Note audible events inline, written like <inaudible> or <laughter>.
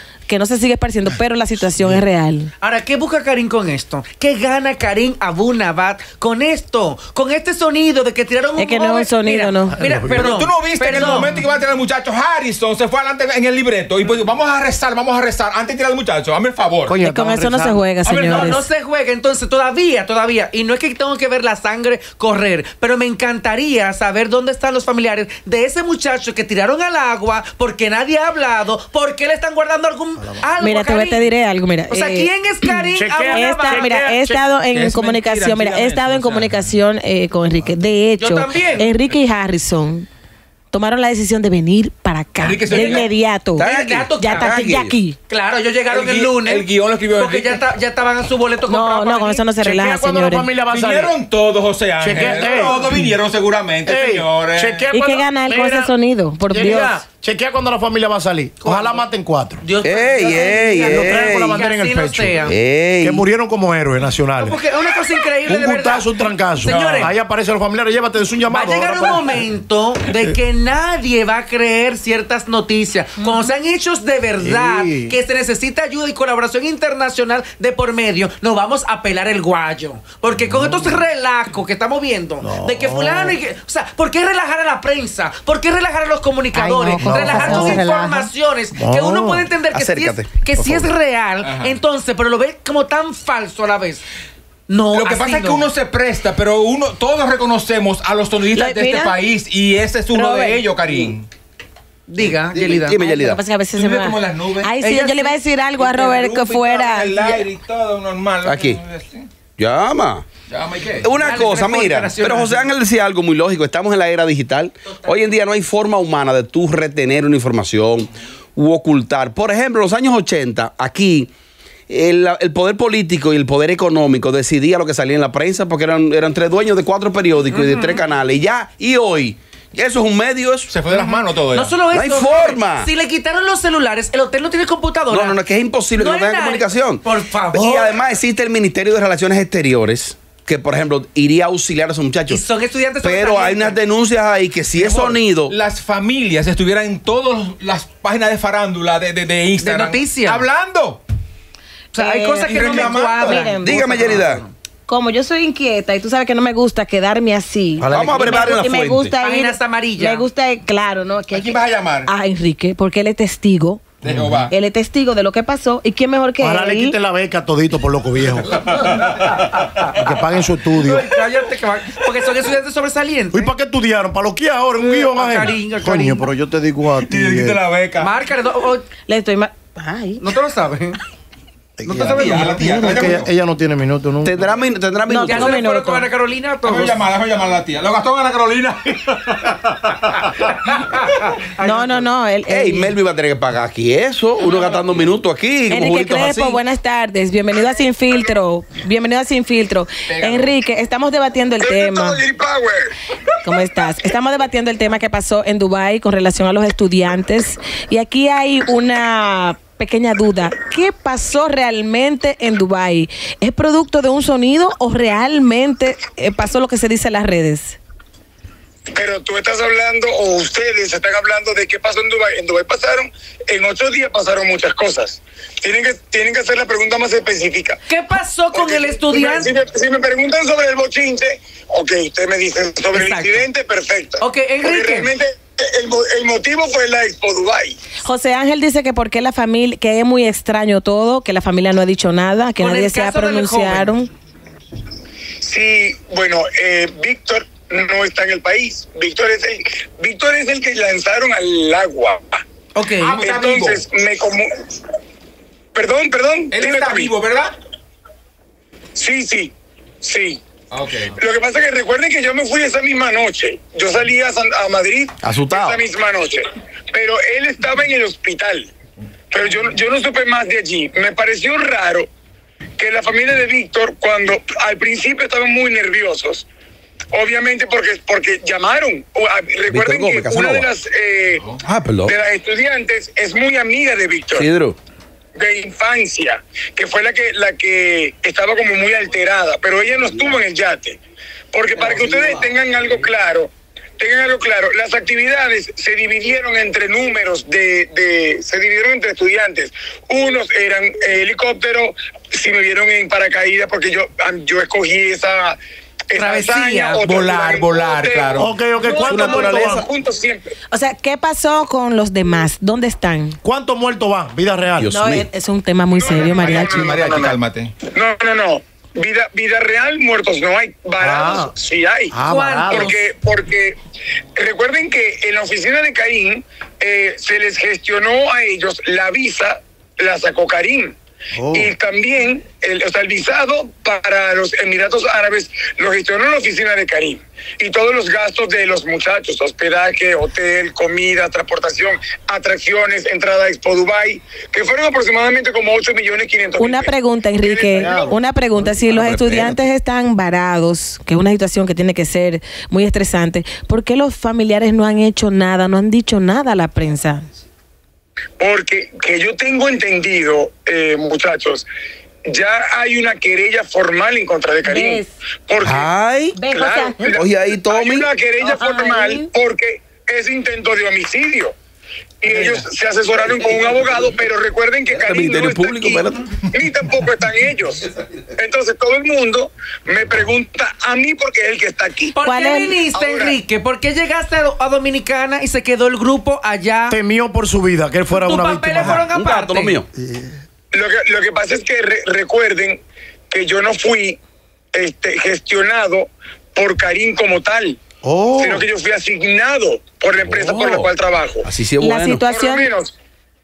que no se siga esparciendo, pero la situación es real. Ahora, ¿qué busca Karim con esto? ¿Qué gana Karim Abunabat con esto? Con este sonido de que tiraron un Es que no es un sonido, Mira, no. Mira, Pero perdón. tú no viste que en el perdón. momento que iba a tirar el muchacho, Harrison se fue adelante en el libreto y pues dijo, vamos a rezar, vamos a rezar antes de tirar al muchacho. Hazme el favor. Coño, Y con eso no se juega, A ver, no, señores. no se juega, entonces todavía, todavía. Y no es que tengo que ver la sangre correr, pero me encantaría saber dónde están los familiares de ese muchacho que tiraron al agua porque nadie ha hablado, porque le están guardando algún algo. Mira, te, voy- te diré algo, mira. O sea, eh, ¿quién es Karim chequea, mira, he estado en es comunicación, mentira, mira, he estado en o sea. comunicación eh, con Enrique. De hecho. Enrique y Harrison tomaron la decisión de venir para acá Enrique de inmediato. Ya está aquí, ya Están aquí, ya aquí. Claro, ellos llegaron El lunes. el guion lo escribió Porque Enrique. ya, está- ya estaban en su boleto No, comprado no, con eso no se relaja, señores. Vinieron todos, José Ángel. Chequea, todos vinieron seguramente, Ey, señores. chequea ¿Y qué gana él con ese sonido? Por Dios. Chequea cuando la familia va a salir. Ojalá maten cuatro. Dios Ey, ey, ey. lo traigan con la Ey. bandera en el Que no murieron como héroes nacionales. Porque es una cosa increíble, un de gustazo, un trancazo. Señores, Ahí aparecen los familiares, llévate de su Va llamado. a llegar un para- momento de que <laughs> nadie va a creer ciertas noticias. Cuando sean hechos de verdad, Sí. que se necesita ayuda y colaboración internacional de por medio, nos vamos a pelar el guayo. Porque con estos relajos que estamos viendo, de que fulano y que- O sea, ¿por qué relajar a la prensa? ¿Por qué relajar a los comunicadores? Ay, no, relajar no, tus informaciones No. que uno puede entender que sí Acércate, es, que sí es real. Ajá. Entonces, pero lo ves como tan falso a la vez. No, Lo que pasa es que no. uno se presta, pero uno todos reconocemos a los sonidistas de este país y ese es uno Robert. de ellos, Karim. Diga, Dime, Yelida. dime, Ay, Yelida. pasa es que a veces se me como en las nubes. Ay, sí, Ella yo le iba a decir algo a Robert que fuera. El aire y todo normal. Aquí. Llama. Llama, ¿y qué? Una Dale, cosa, mira, pero José Ángel decía algo muy lógico, estamos en la era digital. Hoy en día no hay forma humana de tú retener una información u ocultar. Por ejemplo, en los años 80, aquí, el, el poder político y el poder económico decidía lo que salía en la prensa porque eran, eran tres dueños de cuatro periódicos y de tres canales. Y ya, y hoy, eso es un medio, eso. Se fue de las manos todo No eso. solo No eso. hay Robert. forma. Si le quitaron los celulares, el hotel no tiene computadora. No, no, no, es que es imposible No que no hay tengan nada. comunicación. Por favor. Y además existe el Ministerio de Relaciones Exteriores, que por ejemplo iría a auxiliar a esos muchachos. Y son estudiantes Pero hay unas denuncias ahí que si es sonido. Las familias estuvieran en todas las páginas de farándula de, de, de Instagram. noticias. Hablando. O sea, hay cosas que no me cuadran. Miren, Dígame, Yerida. Como yo soy inquieta y tú sabes que no me gusta quedarme así. Vamos a le- brevar la y me fuente. gusta ir, Páginas amarillas. Me gusta, ir- claro, ¿no? Que ¿A quién vas a llamar? A Enrique, porque él es testigo. De Jehová. Él es testigo de lo que pasó. ¿Y quién mejor que Ojalá le él? quiten la beca todito por loco viejo. <laughs> Que paguen su estudio. Ay, cállate, que va- porque son estudiantes sobresalientes. ¿Y para qué estudiaron? ¿Para lo que ahora? ¿Un guion? Karim, a Coño, pero yo te digo a ti. <laughs> Y le quité eh, la beca. O- Le estoy Ay. no te lo sabes. <laughs> No te sabes Ella, la tía. ella- Ella- ella- ella no tiene minutos nunca. Tendrá, min- tendrá minutos. Le fueron minutos. con Ana Carolina Déjame llamar, déjame llamar a la tía. Lo gastó en Ana Carolina. <laughs> No, no, no. El, Ey, el- Melvin va a tener que pagar aquí eso. Uno gastando minutos aquí. Enrique Crespo, así. buenas tardes. Bienvenido a Sin Filtro. Bienvenido a Sin Filtro. Enrique, estamos debatiendo el tema. ¿Cómo estás? Estamos debatiendo el tema que pasó en Dubai con relación a los estudiantes y aquí hay una pequeña duda. ¿Qué pasó realmente en Dubai? ¿Es producto de un sonido o realmente eh, pasó lo que se dice en las redes? Pero tú estás hablando, o ustedes están hablando de qué pasó en Dubái. En Dubái pasaron, en ocho días pasaron muchas cosas. Tienen que, tienen que hacer la pregunta más específica. ¿Qué pasó con Porque el estudiante? Si me, si me preguntan sobre el bochinche, ok, ustedes me dicen sobre Exacto. el incidente, perfecto. Ok, Enrique. Porque realmente el, mo- el motivo fue la Expo Dubai. José Ángel dice que porque la familia, que es muy extraño todo, que la familia no ha dicho nada, que Con nadie se ha pronunciado. Sí, bueno, eh, Víctor no está en el país. Víctor es el, Víctor es el que lanzaron al agua. Ok. Ah, vivo. Entonces me como. Perdón, perdón. Él está vivo, ¿verdad? Sí, sí, sí. Lo que pasa es que recuerden que yo me fui esa misma noche. Yo salí a, San- a Madrid Asustado. esa misma noche. Pero él estaba en el hospital. Pero yo, yo no supe más de allí. Me pareció raro que la familia de Víctor, cuando al principio estaban muy nerviosos, obviamente porque, porque llamaron. Recuerden Gómez, que una de las, eh, Ah, de las estudiantes es muy amiga de Víctor Sidro. De infancia, que fue la que la que estaba como muy alterada, pero ella no estuvo en el yate. Porque para que ustedes tengan algo claro, tengan algo claro, las actividades se dividieron entre números de, de se dividieron entre estudiantes. Unos eran helicóptero, si me vieron en paracaídas porque yo yo escogí esa Travesía. Volar, volar, claro. Ok, ok, No, ¿cuánto no, no, muertos todos van? juntos siempre. O sea, ¿qué pasó con los demás? ¿Dónde están? ¿Cuántos muertos van? Vida real. Dios No, mío. es, un tema muy serio, mariachi. Mariachi, cálmate. No, no, no. Vida, vida real, muertos no hay. Varados Ah. sí hay. Ah, ¿Cuántos? barato. Porque, porque recuerden que en la oficina de Karim eh, se les gestionó a ellos la visa, la sacó Karim. Oh. Y también el, o sea, el visado para los Emiratos Árabes lo gestionó la oficina de Karim. Y todos los gastos de los muchachos, hospedaje, hotel, comida, transportación, atracciones, entrada a Expo Dubai, que fueron aproximadamente como 8 millones 500 mil Una pregunta, Enrique. Una pregunta. Si los pero estudiantes están varados, que es una situación que tiene que ser muy estresante, ¿por qué los familiares no han hecho nada, no han dicho nada a la prensa? Porque que yo tengo entendido, eh, muchachos, ya hay una querella formal en contra de Karim. ¿Ves? Porque, Ay. Claro, José. Oye, ahí, hay Tommy. una querella Ay. formal porque es intento de homicidio. Y ellos se asesoraron con un abogado, pero recuerden que Espérate, Karim no Ministerio está Público, aquí, ni tampoco están ellos. Entonces todo el mundo me pregunta a mí porque es el que está aquí. ¿Por ¿Cuál qué es? viniste, Ahora- Enrique? ¿Por qué llegaste a, Dominicana y se quedó el grupo allá? Temió por su vida que él fuera ¿Tus una papeles víctima. fueron gato, aparte? lo mío. Lo que, lo que pasa es que re- recuerden que yo no fui este, gestionado por Karim como tal, Oh. sino que yo fui asignado por la empresa por la Oh. cual trabajo. Así sí es La bueno. situación- Por lo menos.